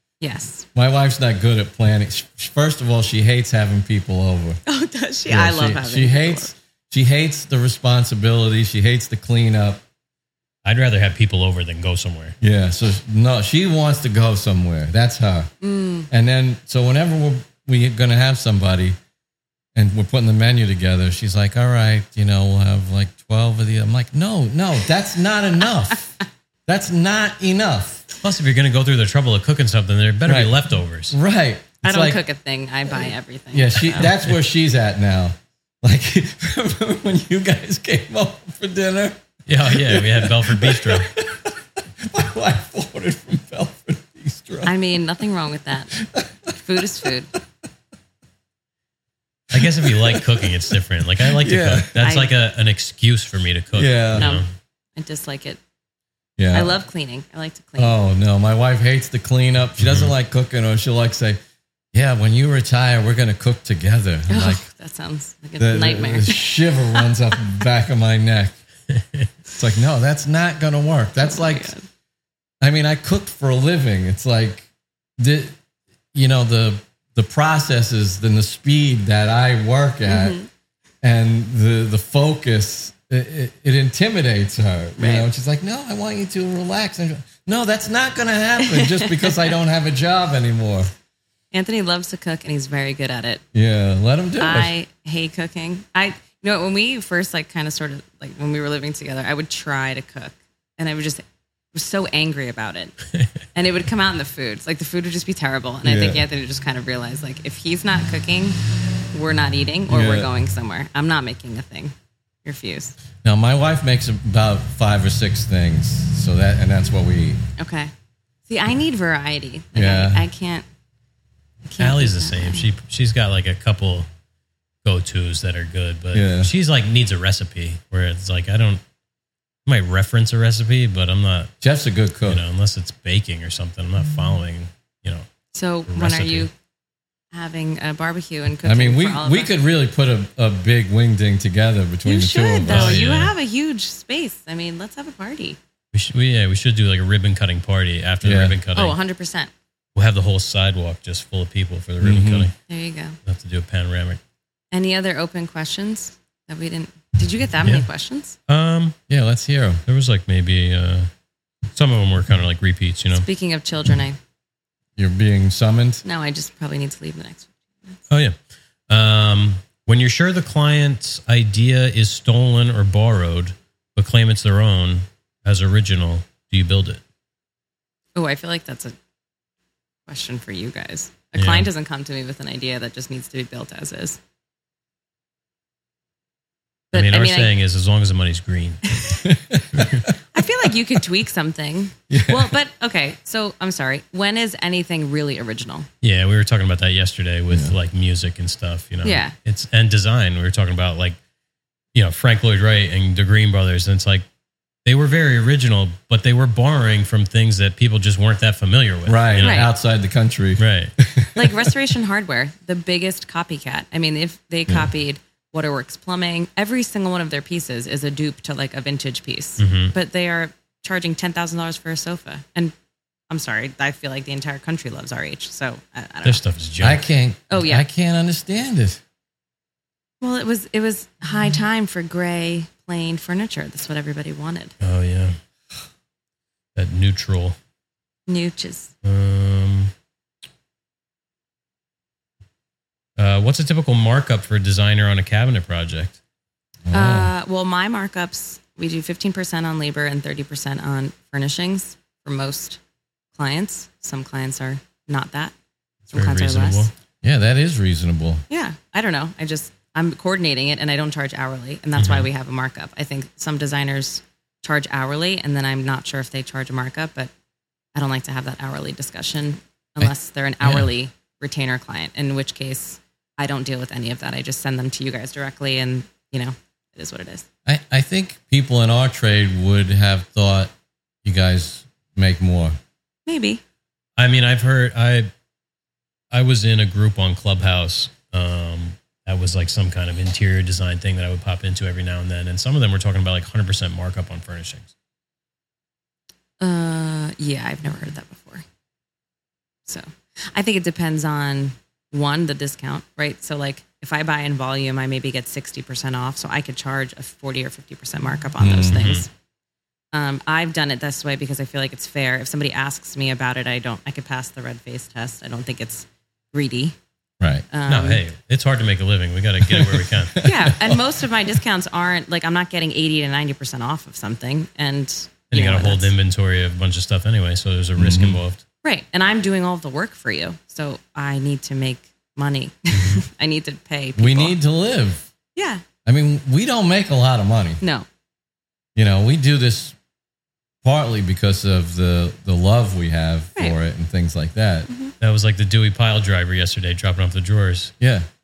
Yes. my wife's not good at planning. Sh- First of all, she hates having people over. Oh, does she? Yeah, I love she, having She people hates. She hates the responsibility. She hates the cleanup. I'd rather have people over than go somewhere. Yeah. So no, she wants to go somewhere. That's her. Mm. And then so whenever we're we're gonna have somebody, and we're putting the menu together, she's like, "All right, you know, we'll have like twelve of the." I'm like, "No, no, that's not enough. that's not enough." Plus, if you're going to go through the trouble of cooking something, there better Right. be leftovers. Right. I It's don't like- cook a thing. I buy everything. Yeah, she. So, That's where she's at now. Like when you guys came over for dinner. Yeah, yeah, we had Belford Bistro. My wife ordered from Belford Bistro. I mean, nothing wrong with that. food is food. I guess if you like cooking, it's different. Like I like Yeah. to cook. That's I- like a, an excuse for me to cook. Yeah. you No. know? I dislike it. Yeah. I love cleaning. I like to clean. Oh no, my wife hates the cleanup. She doesn't like cooking, or she'll like say, "Yeah, when you retire, we're gonna cook together." I'm Ugh, like that sounds like a the, nightmare. the shiver runs up the back of my neck. It's like, no, that's not gonna work. That's Oh my like, God. I mean, I cooked for a living. It's like the, you know, the the processes and the speed that I work at, Mm-hmm. and the the focus. It, it, it intimidates her, you know. Right. And she's like, "No, I want you to relax." And I'm- no, that's not going to happen just because I don't have a job anymore. Anthony loves to cook and he's very good at it. Yeah, let him do it. I hate cooking. I you know when we first like kind of sort of like when we were living together, I would try to cook and I would just was so angry about it, and it would come out in the food. Like the food would just be terrible, and I think Yeah. Anthony just kind of realized like if he's not cooking, we're not eating or Yeah. we're going somewhere. I'm not making a thing. Refuse. Now, my wife makes about five or six things, so that and that's what we eat. Okay. See, I need variety. Like, Yeah. I, I can't. I can't Allie's do the that. same. She she's got like a couple go tos that are good, but Yeah. she's like needs a recipe where it's like I don't I might reference a recipe, but I'm not Jeff's a good cook. you know unless it's baking or something. I'm not Mm-hmm. following you know. So when are Recipe. you having a barbecue and cooking? I mean, we, for all of we us? could really put a, a big wing ding together between You the two should of though. us. You yeah. have a huge space. I mean, let's have a party. We should we, yeah we should do like a ribbon cutting party after Yeah. the ribbon cutting. Oh, 100 percent. We'll have the whole sidewalk just full of people for the ribbon Mhm. cutting. There you go. We'll have to do a panoramic. Any other open questions that we didn't? Did you get that many Yeah. questions? Um, Yeah, let's hear him. there was like maybe uh, some of them were kind of like repeats, you know. Speaking of children, I You're being summoned. no, I just probably need to leave the next. one. Oh yeah. Um, when you're sure the client's idea is stolen or borrowed, but claim it's their own as original, do you build it? Oh, I feel like that's a question for you guys. A Yeah. client doesn't come to me with an idea that just needs to be built as is. But I mean, I our mean, I- saying is as long as the money's green. I feel like you could tweak something. Well, but okay. So I'm sorry. When is anything really original? yeah, we were talking about that yesterday with like music and stuff. You know, Yeah. it's and design. We were talking about like you know Frank Lloyd Wright and the Green Brothers, and it's like they were very original, but they were borrowing from things that people just weren't that familiar with. Right, you know? Right. outside the country. Right. Like Restoration Hardware, the biggest copycat. I mean, if they copied Waterworks Plumbing, every single one of their pieces is a dupe to like a vintage piece. But they are charging ten thousand dollars for a sofa, and I'm sorry, I feel like the entire country loves RH. So I, I don't Their know. stuff is I junk. can't. Oh, yeah. I can't understand it. Well, it was it was high time for gray plain furniture. That's what everybody wanted. oh yeah, that neutral. Nooch is Um, uh, what's a typical markup for a designer on a cabinet project? Oh. Uh, well, my markups we do 15% on labor and 30% on furnishings for most clients. Some clients are not that. Some very clients are less. reasonable. Yeah, that is reasonable. Yeah, I don't know. I just I'm coordinating it and I don't charge hourly, and that's Mm-hmm. why we have a markup. I think some designers charge hourly, and then I'm not sure if they charge a markup, but I don't like to have that hourly discussion unless they're an hourly retainer client, in which case I don't deal with any of that. I just send them to you guys directly, and you know it is what it is. I, I think people in our trade would have thought you guys make more. Maybe. I mean, I've heard I I was in a group on Clubhouse um, that was like some kind of interior design thing that I would pop into every now and then, and some of them were talking about like 100% markup on furnishings. Uh, yeah, I've never heard that before. So I think it depends on one, the discount, right? So like if I buy in volume, I maybe get 60% off. So I could charge a 40 or 50% markup on those Mm-hmm. things. Um, I've done it this way because I feel like it's fair. If somebody asks me about it, I don't, I could pass the red face test. I don't think it's greedy. Right. Um, no, hey, it's hard to make a living. We got to get it where we can. Yeah. And most of my discounts aren't like, I'm not getting 80 to 90% off of something. And, And you got know, to hold that's- inventory of a bunch of stuff anyway, so there's a risk Mm-hmm. involved. Right. And I'm doing all the work for you. So I need to make money. I need to pay. We people. need to live. Yeah. I mean, we don't make a lot of money. No. You know, we do this partly because of the the love we have Right. Mm-hmm. for it and things like that. That was like the Dewey pile driver yesterday, dropping off the drawers. Yeah.